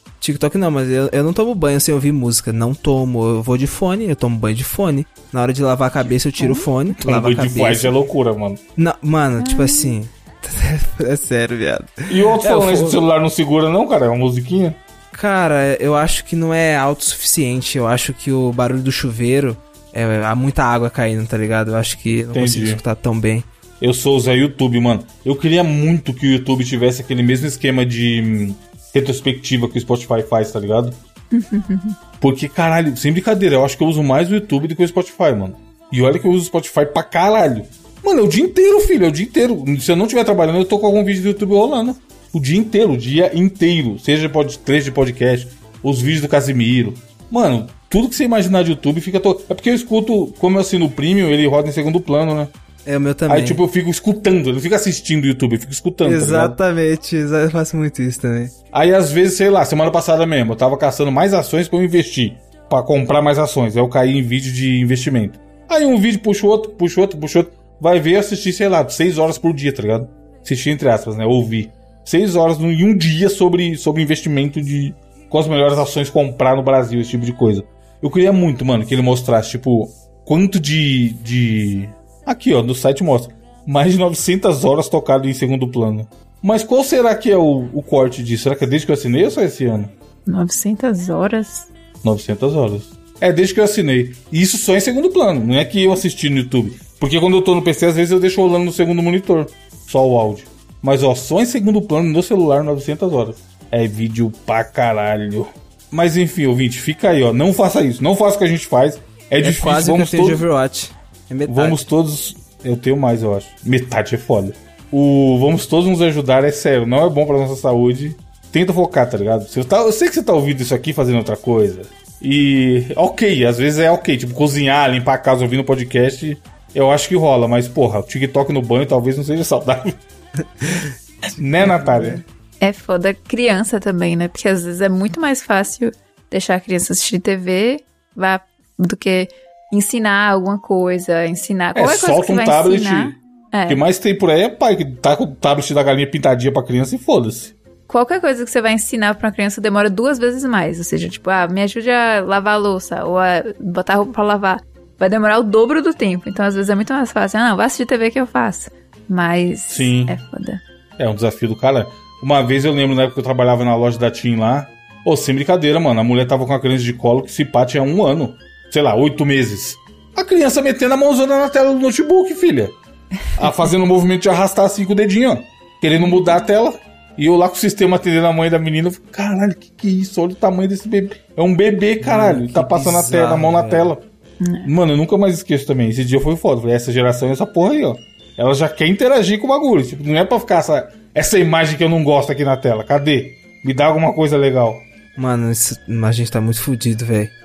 TikTok não, mas eu, eu não tomo banho sem ouvir música. Não tomo, eu vou de fone, eu tomo banho de fone. Na hora de lavar a cabeça, eu tiro o fone, lavo a Tomando de flash é cabeça. loucura, mano. Não, mano, tipo Ah. assim. é sério, viado. E o outro É, falando eu isso vou- do celular não segura, não, cara? É uma musiquinha? Cara, eu acho que não é alto o suficiente. Eu acho que o barulho do chuveiro é, há muita água caindo, tá ligado? Eu acho que não Entendi. consigo escutar tão bem. Eu sou usar YouTube, mano. Eu queria muito que o YouTube tivesse aquele mesmo esquema de hum, retrospectiva que o Spotify faz, tá ligado? Porque, caralho, sem brincadeira, eu acho que eu uso mais o YouTube do que o Spotify, mano. E olha que eu uso o Spotify pra caralho. Mano, é o dia inteiro, filho, é o dia inteiro. Se eu não estiver trabalhando, eu tô com algum vídeo do YouTube rolando. O dia inteiro, o dia inteiro. Seja pod- trecho de podcast, os vídeos do Casimiro. Mano, tudo que você imaginar de YouTube fica. To... É porque eu escuto, como eu assino o Premium, ele roda em segundo plano, né? É o meu também. Aí, tipo, eu fico escutando, eu não fico assistindo o YouTube, eu fico escutando. tá ligado? Exatamente, exa- eu faço muito isso também. Aí, às vezes, sei lá, semana passada mesmo, eu tava caçando mais ações pra eu investir, pra comprar mais ações. Aí eu caí em vídeo de investimento. Aí um vídeo puxa o outro, puxa o outro, puxa o outro. Vai ver, eu assisti, sei lá, seis horas por dia, tá ligado? Assisti entre aspas, né? Ouvi. Seis horas em um dia sobre, sobre investimento de quais as melhores ações comprar no Brasil, esse tipo de coisa. Eu queria muito, mano, que ele mostrasse, tipo, quanto de. de... Aqui, ó, no site mostra. Mais de 900 horas tocado em segundo plano. Mas qual será que é o, o corte disso? Será que é desde que eu assinei ou só esse ano? 900 horas? 900 horas. É, desde que eu assinei. E isso só em segundo plano, não é que eu assisti no YouTube. Porque quando eu tô no PC, às vezes eu deixo rolando no segundo monitor, só o áudio. Mas ó, só em segundo plano no celular, 900 horas. É vídeo pra caralho. Mas enfim, ouvinte, fica aí, ó. Não faça isso. Não faça o que a gente faz. É, É difícil, quase o que eu vamos tenho de todos... Overwatch. É metade. Vamos todos. Eu tenho mais, eu acho. Metade é foda. O vamos todos nos ajudar, é sério, não é bom pra nossa saúde. Tenta focar, tá ligado? Você tá- eu sei que você tá ouvindo isso aqui fazendo outra coisa. E. Ok, às vezes é ok. Tipo, cozinhar, limpar a casa, ouvindo podcast. Eu acho que rola, mas, porra, o TikTok no banho talvez não seja saudável. né, Natália? É foda criança também, né? Porque às vezes é muito mais fácil deixar a criança assistir TV vá, do que ensinar alguma coisa, ensinar É, qualquer coisa solta que um vai tablet. ensinar. O que É, mais tem por aí é pai que tá com o tablet da galinha pintadinha pra criança e foda-se. qualquer coisa que você vai ensinar pra uma criança demora duas vezes mais. Ou seja, tipo, ah, me ajude a lavar a louça ou a botar a roupa pra lavar. Vai demorar o dobro do tempo. Então, às vezes, é muito mais fácil. Ah, não, vai assistir TV que eu faço. Mas Sim. é foda. É um desafio do cara. Uma vez eu lembro na época que eu trabalhava na loja da Tim lá. Ô, sem brincadeira, mano. A mulher tava com a criança de colo que se pá tinha um ano. Sei lá, oito meses. A criança metendo a mãozona na tela do notebook, filha. A fazendo o movimento de arrastar assim com o dedinho, ó. Querendo mudar a tela. E eu lá com o sistema atendendo a mãe da menina. Eu falei, caralho, que que é isso? Olha o tamanho desse bebê. É um bebê, caralho. Mano, que tá passando a, tela, a mão na bizarro, tela. Mano, eu nunca mais esqueço também. Esse dia foi foda. Eu Falei, essa geração é essa porra aí, ó. Ela já quer interagir com o bagulho. Tipo, não é pra ficar essa, essa imagem que eu não gosto aqui na tela. Cadê? Me dá alguma coisa legal. Mano, isso- a gente tá muito fudido, velho.